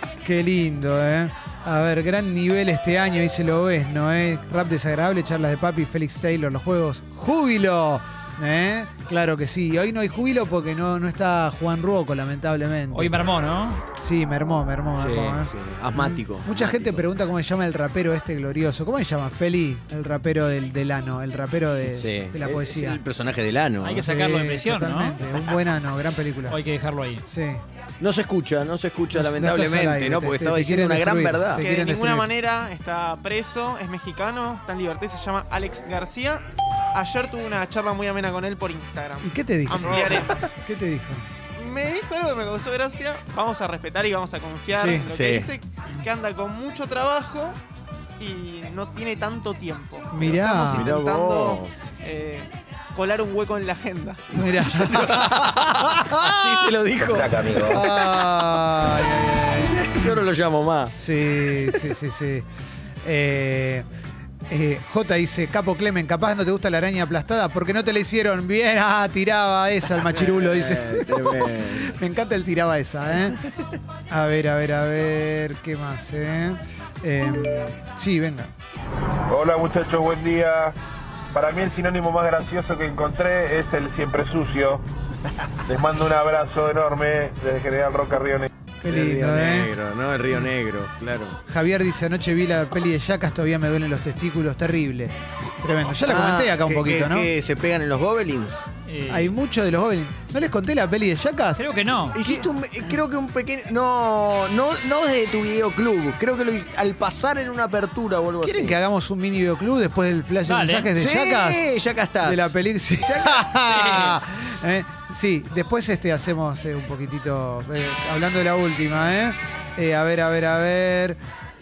Qué lindo, ¿eh? A ver, gran nivel este año, dice lo ves, ¿no? ¿Eh? Rap desagradable, charlas de papi, Félix Taylor, los juegos. ¡Júbilo! ¿Eh? Claro que sí. Hoy no hay júbilo porque no, no está Juan Ruoco, lamentablemente. Hoy me armó, ¿no? Sí, me armó, me armó, me Sí, armó, ¿eh? sí. Asmático. Mucha asmático. gente pregunta cómo se llama el rapero este glorioso. ¿Cómo se llama? Feli, el rapero del, del ano, el rapero de, Sí. de la Es- poesía. Es el personaje del ano. Hay que sacarlo de prisión, ¿no? totalmente. Un buen ano, gran película. Hoy hay que dejarlo ahí. Sí. No se escucha, no se escucha, No- no estás al lamentablemente, aire, ¿no? te- Porque te- estaba te diciendo una quieren gran destruir, verdad. te- que de quieren ninguna destruir. manera está preso, es mexicano, está en libertad, se llama Alex García. Ayer tuve una charla muy amena con él por Instagram. ¿Y qué te dijo? Ampliaremos. ¿Qué te dijo? Me dijo algo que me causó gracia. Vamos a respetar y vamos a confiar Sí, en lo sí. que dice, que anda con mucho trabajo y no tiene tanto tiempo. Pero Mirá. estamos Mirá intentando eh, colar un hueco en la agenda. Mira. Ah. Así te lo dijo. Ay, ay, ay. Yo no lo llamo más. Sí, sí, sí, sí. Eh, eh, J dice, Capo Clemen, capaz no te gusta la araña aplastada porque no te la hicieron bien. Ah, tiraba esa el machirulo, dice. Me encanta el tiraba esa, ¿eh? A ver, a ver, a ver, ¿qué más, eh? Eh, sí, venga. Hola muchachos, buen día. Para mí el sinónimo más gracioso que encontré es el siempre sucio. Les mando un abrazo enorme desde General Roca Río Negro. Qué El Río lindo, ¿eh? Negro, ¿no? El Río Negro, claro. Javier dice, anoche vi la peli de Yacas, todavía me duelen los testículos, terrible. Tremendo. Ya la comenté Ah, acá un ¿qué- poquito, qué- ¿no? qué, ¿Se pegan en los gobelins? Eh, Hay mucho de los jóvenes. ¿No les conté la peli de Yacas? Creo que no. Hiciste un, creo que un pequeño... No, no, no desde tu videoclub. Creo que lo- al pasar en una apertura o algo ¿Quieren así. que hagamos un mini videoclub después del flash de Dale. mensajes de sí, Yacas? ya acá estás. De la película. Sí. Eh, sí, después este, hacemos eh, un poquitito. eh, hablando de la última, ¿eh? Eh, A ver, a ver, a ver.